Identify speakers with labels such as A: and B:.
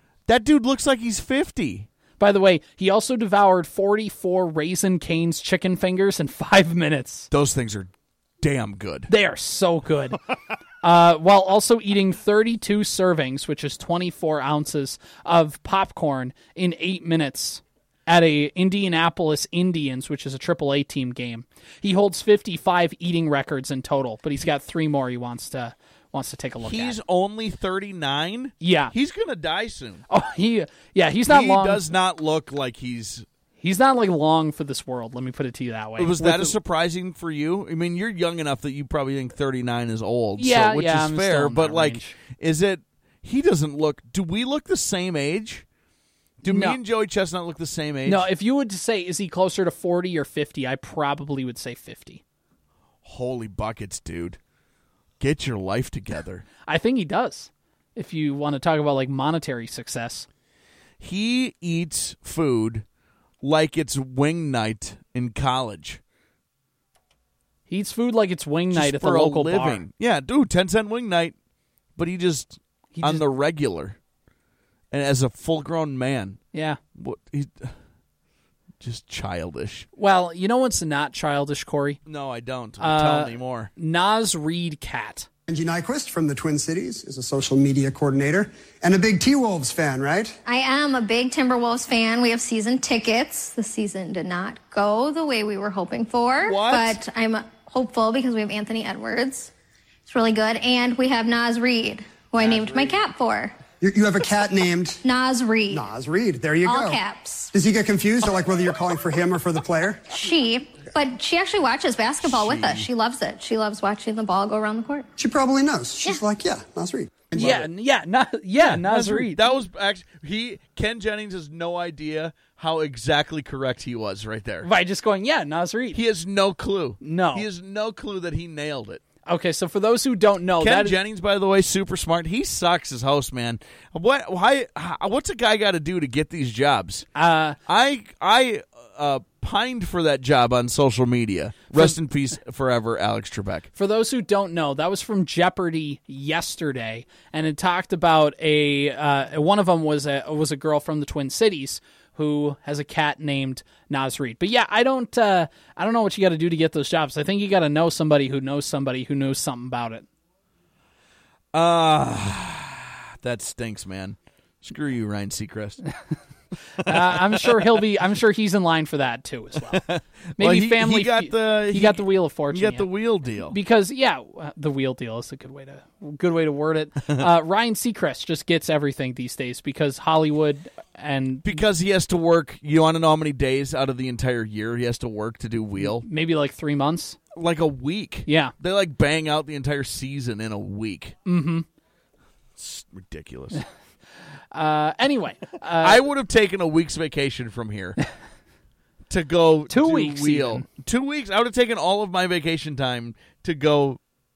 A: That dude looks like he's fifty.
B: By the way, he also devoured 44 Raisin Cane's chicken fingers in five minutes.
A: Those things are damn good.
B: They are so good. uh, while also eating 32 servings, which is 24 ounces of popcorn in eight minutes at a Indianapolis Indians, which is a AAA team game. He holds 55 eating records in total, but he's got three more he wants to wants to take a look
A: He's
B: at.
A: only 39.
B: Yeah.
A: He's going to die soon.
B: Oh, he yeah, he's not
A: he
B: long.
A: does not look like he's.
B: He's not like long for this world. Let me put it to you that way.
A: Was
B: With
A: that
B: the-
A: as surprising for you? I mean, you're young enough that you probably think 39 is old. so-
B: Yeah,
A: which
B: yeah,
A: is
B: I'm
A: fair.
B: still in
A: but
B: that
A: like,
B: range.
A: is it? He doesn't look. Do we look the same age? Do
B: No.
A: me and Joey Chestnut look the same age?
B: No, if you would say is he closer to 40 or 50, I probably would say 50.
A: Holy buckets, dude! Get your life together.
B: I think he does. If you want to talk about like monetary success,
A: he eats food like it's wing night in college.
B: he eats food like it's wing night
A: Just
B: at the
A: for a
B: local
A: living.
B: bar.
A: Yeah, dude, ten cent wing night, but he just
B: He
A: on
B: just-
A: the regular, and as a full grown man,
B: Yeah.
A: what he just childish.
B: Well, you know what's not childish, Corey?
A: No, I don't.
B: Uh,
A: Tell me more.
B: Nas Reed Cat.
C: Angie Nyquist from the Twin Cities is a social media coordinator and a big T Wolves fan, right?
D: I am a big Timberwolves fan. We have season tickets. The season did not go the way we were hoping for,
A: What?
D: but I'm hopeful because we have Anthony Edwards. It's really good, and we have Nas Reed, who I named my cat for.
C: You, you have a cat named
D: Nas Reed,
C: Nas Reed. There you
D: all
C: go.
D: caps.
C: Does he get confused or like whether you're calling for him or for the player?
D: She, but she actually watches basketball with us. She loves it. She loves watching the ball go around the court.
C: She probably knows. She's like, yeah, Nas Reed.
B: Yeah, n- yeah, na- yeah, Nas Reed.
A: That was actually he. Ken Jennings has no idea how exactly correct he was right there.
B: by just going, yeah, Nas Reed.
A: He has no clue.
B: No.
A: he has no clue that he nailed it.
B: okay, so for those who don't know,
A: Ken
B: that is-
A: Jennings, by the way, super smart. He sucks as host, man. What? Why? how- What's a guy got to do to get these jobs? Uh, I I uh, pined for that job on social media. Rest in peace forever, Alex Trebek.
B: For those who don't know, that was from Jeopardy yesterday, and it talked about a uh, one of them was a was a girl from the Twin Cities who has a cat named Nas Reed. But yeah, I don't uh, I don't know what you got to do to get those jobs. I think you got to know somebody who knows somebody who knows something about it.
A: That stinks, man. Screw you, Ryan Seacrest.
B: Uh, I'm sure he'll be. I'm sure he's in line for that too as well. Maybe
A: Well, he- he
B: family.
A: got
B: Fe-
A: the-
B: he,
A: he-
B: got the wheel of
A: You
B: fortune.
A: got the
B: yeah.
A: wheel deal.
B: because yeah, uh, the wheel deal is a good way to good way to word it. Uh, Ryan Seacrest just gets everything these days because Hollywood and
A: Because he has to work. You want to know how many days out of the entire year he has to work to do wheel?
B: maybe like three months.
A: Like a week.
B: Yeah.
A: They like bang out the entire season in a week. Mm-hmm. It's ridiculous.
B: Uh, anyway, uh,
A: I would have taken a week's vacation from here to go
B: Two
A: do
B: weeks
A: Wheel.
B: even.
A: Two weeks. I would have taken all of my vacation time to go